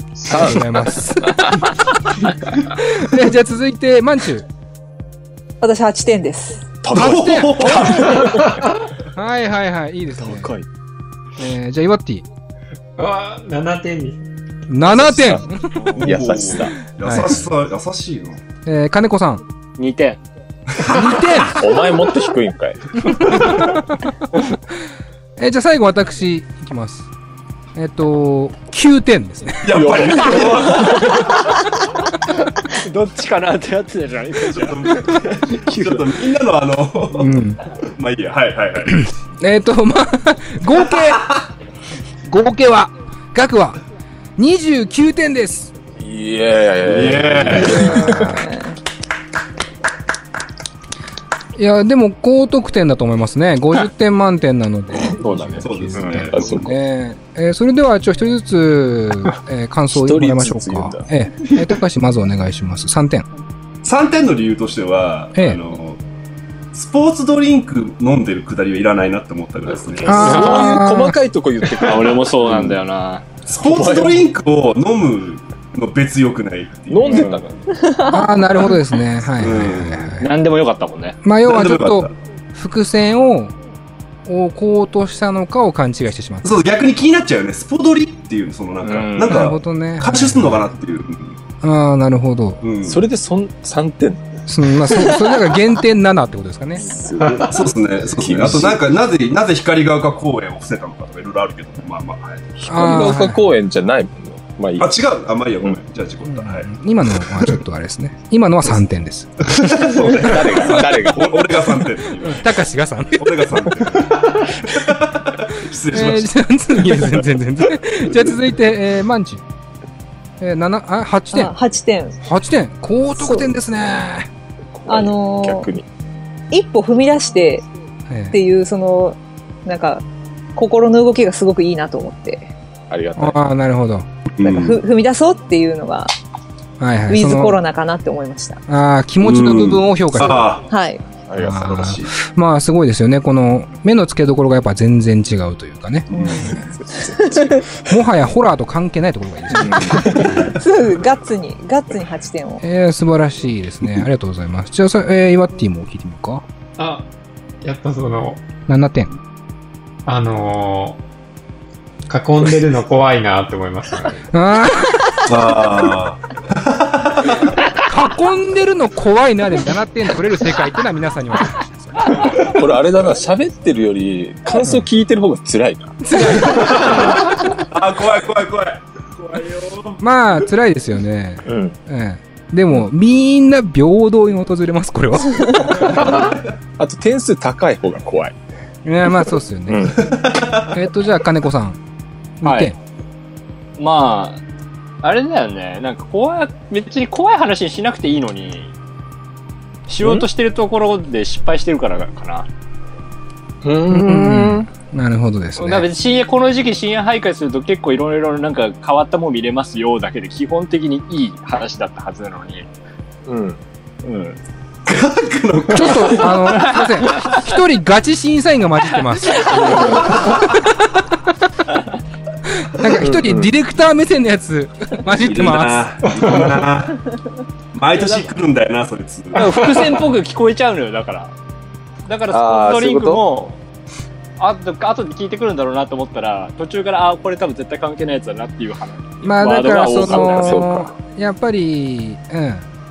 ありがとうございます。でじゃあ続いて、まんちゅう。私8点です。おおはいはいはい、いいですね。高い。えー、じゃあ、岩わっティ。あー、7点です。 7点優しさ。優しさ、優しいな。えー、金子さん。 2点。 2点お前もっと低いんかい。えー、じゃあ最後私、いきます。えっ、と、9点ですね。やっぱ りね。どっちかなってやってたじゃん。ちょっとちょっとみんなのあの、うん。まあいいや、はいはいはい。えっ、と、まあ、合計、合計は、額は、29点です。いやいやいやいや。いや、でも高得点だと思いますね。50点満点なので。そうだね。そうですね。あそこ。えーえーそれでは、ちょ、一人ずつ、えー感想を言ってもらいましょ一人ずつう言うんかだ。えーえー高橋、まずお願いします。3点。 3点の理由としては、ええあの、スポーツドリンク飲んでるくだりはいらないなって思ったぐらいですね。そうあーいう細かいとこ言ってくる。俺もそうなんだよな。スポーツドリンクを飲むの別良くないっていう。飲んでたから。ああ、なるほどですね。はい。うん何でもよかったもんね。まあ、要なはんちでょもっよかとっ、。伏線を、をこうとしたのかを勘違いしてしまったそう、逆に気になっちゃうよね。スポドリっていう、そのなんか、うんなんた。なるほか、どね。回収すんのかなっていう。ああ、なるほど。うん。それでそん3点。そのまあ、そ それだから減点7ってことですかね。 そうですね。そうですね。あとなんか、なぜ、なぜ光が丘公園を伏せたのかとかいろいろあるけど、まあまあ、はい。光が丘公園じゃないもんね。まあいいあ、。違う。あ、まあいいや、ごめん。じゃあ事故った。はい。今のはちょっとあれですね。今のは3点です。誰が、誰が。お俺が3点って言いまし高橋が3た。俺が3点。失礼しました。いや、全然全然。じゃあ続いて、えー、マンチ。えー、7、あ、8あ点。 8点。 8点。高得点ですね。あのー逆に。一歩踏み出してえっていう、その、なんか、心の動きがすごくいいなと思って。ありがーたい。ああ、なるほど。なんかふ、踏み出そうっていうのが、はいはウい。ィズそのコロナかなって思いました。ああ、気持ちの部分を評価した。さあ、はい。ありがとう。素晴らしい。まあ、すごいですよね。この、目の付けどころがやっぱ全然違うというかね。もはやホラーと関係ないところがいいですよね。そうですガッツに、ガッツに8点を。えー、素晴らしいですね。ありがとうございます。じゃあ、そえー、イワッティも聞いてみようか。あ、やっぱその、 7点。あのー、囲んでるの怖いなって思いましたね。あさあ、あ、囲んでるの怖いなで7点取れる世界ってのは皆さんには。これあれだな、喋ってるより、感想聞いてる方が辛いな。あ、怖い怖い怖い。怖いよ。まあ、辛いですよね。うん。ええ。でも、みんな平等に訪れます、これは。あと点数高い方が怖い。いや、まあ、そうっすよね。えっと、じゃあ、金子さん。はい二点まあ、あれだよね。なんか怖い、別に怖い話にしなくていいのに、しようとしてるところで失敗してるからかな。うんなるほどですだからね。別に深夜、この時期深夜徘徊すると結構いろいろなんか変わったもん見れますよだけで基本的にいい話だったはずなのに。うん。うん。ちょっと、あの、すいません。一人ガチ審査員が混じってます。なんか一人ディレクター目線のやつ混じってます。す。いるな毎年来るんだよな、そいつ。なんか伏線っぽく聞こえちゃうのよ、だから。だからスポーツドリンクも、あと後で聞いてくるんだろうなと思ったら、途中から、あーこれ多分絶対関係ないやつだなっていう話。まあだからワードそが多かったそうのかやっぱり、、